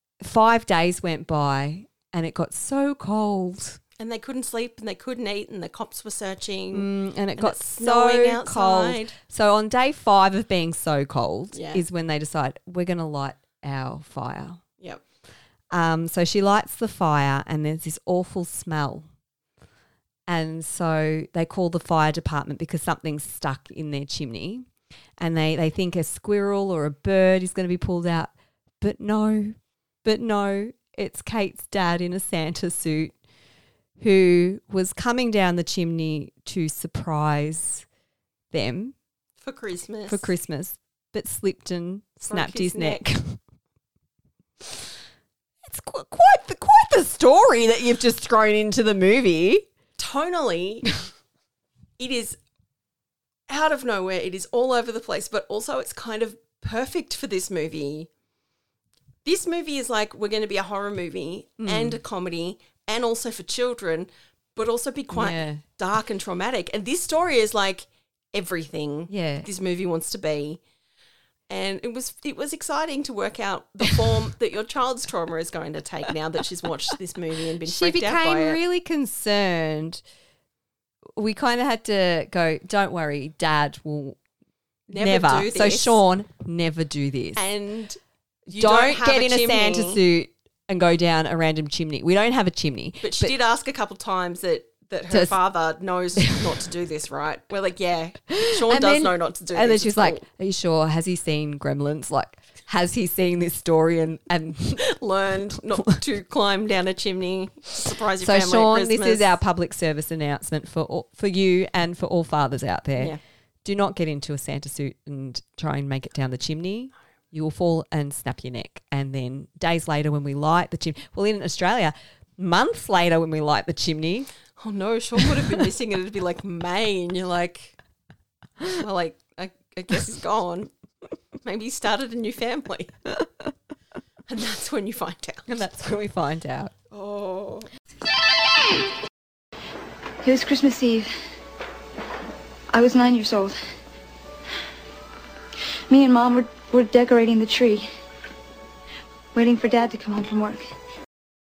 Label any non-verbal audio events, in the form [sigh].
five days went by, and it got so cold. And they couldn't sleep and they couldn't eat and the cops were searching. Mm, and it And got it's snowing so cold. outside. So on day five of being so cold Yeah. is when they decide we're going to light our fire. Yep. Um, so she lights the fire, and there's this awful smell. And so they call the fire department because something's stuck in their chimney, and they they think a squirrel or a bird is going to be pulled out, but no, but no, it's Kate's dad in a Santa suit who was coming down the chimney to surprise them For Christmas. for Christmas, but slipped and snapped his his, neck. [laughs] it's qu- quite the, quite the story that you've just thrown into the movie. Tonally, [laughs] it is out of nowhere. It is all over the place, but also it's kind of perfect for this movie. This movie is like we're going to be a horror movie Hmm. and a comedy and also for children, but also be quite Yeah. dark and traumatic. And this story is like everything Yeah. this movie wants to be. And it was it was exciting to work out the [laughs] form that your child's trauma is going to take now that she's watched this movie and been She freaked out by became it. really concerned. We kind of had to go, don't worry, dad will never. do So, this. Sean, never do this. and you don't, have get in a chimney. Santa suit and go down a random chimney. We don't have a chimney. But she did ask a couple times that that her To- father knows [laughs] not to do this, right? We're like, yeah, Sean And does then- know not to do. And then this. she's It's like, "Are you sure? Has he seen Gremlins? Like, has he seen this story?" And and cool. learned not to climb down a chimney. Surprise [laughs] so, your family. at Sean, this Christmas. is our public service announcement for all, for you and for all fathers out there. Yeah. Do not get into a Santa suit and try and make it down the chimney. You will fall and snap your neck. And then days later, when we light the chimney, well, in Australia, months later, when we light the chimney, [laughs] Oh no, Sean would have been missing it. It'd be like May, and you're like, well, like I, I guess he's gone. [laughs] Maybe he started a new family, [laughs] and that's when you find out. and that's when we find out. Oh, It was Christmas Eve. I was nine years old. Me and Mom were, were decorating the tree, waiting for Dad to come home from work.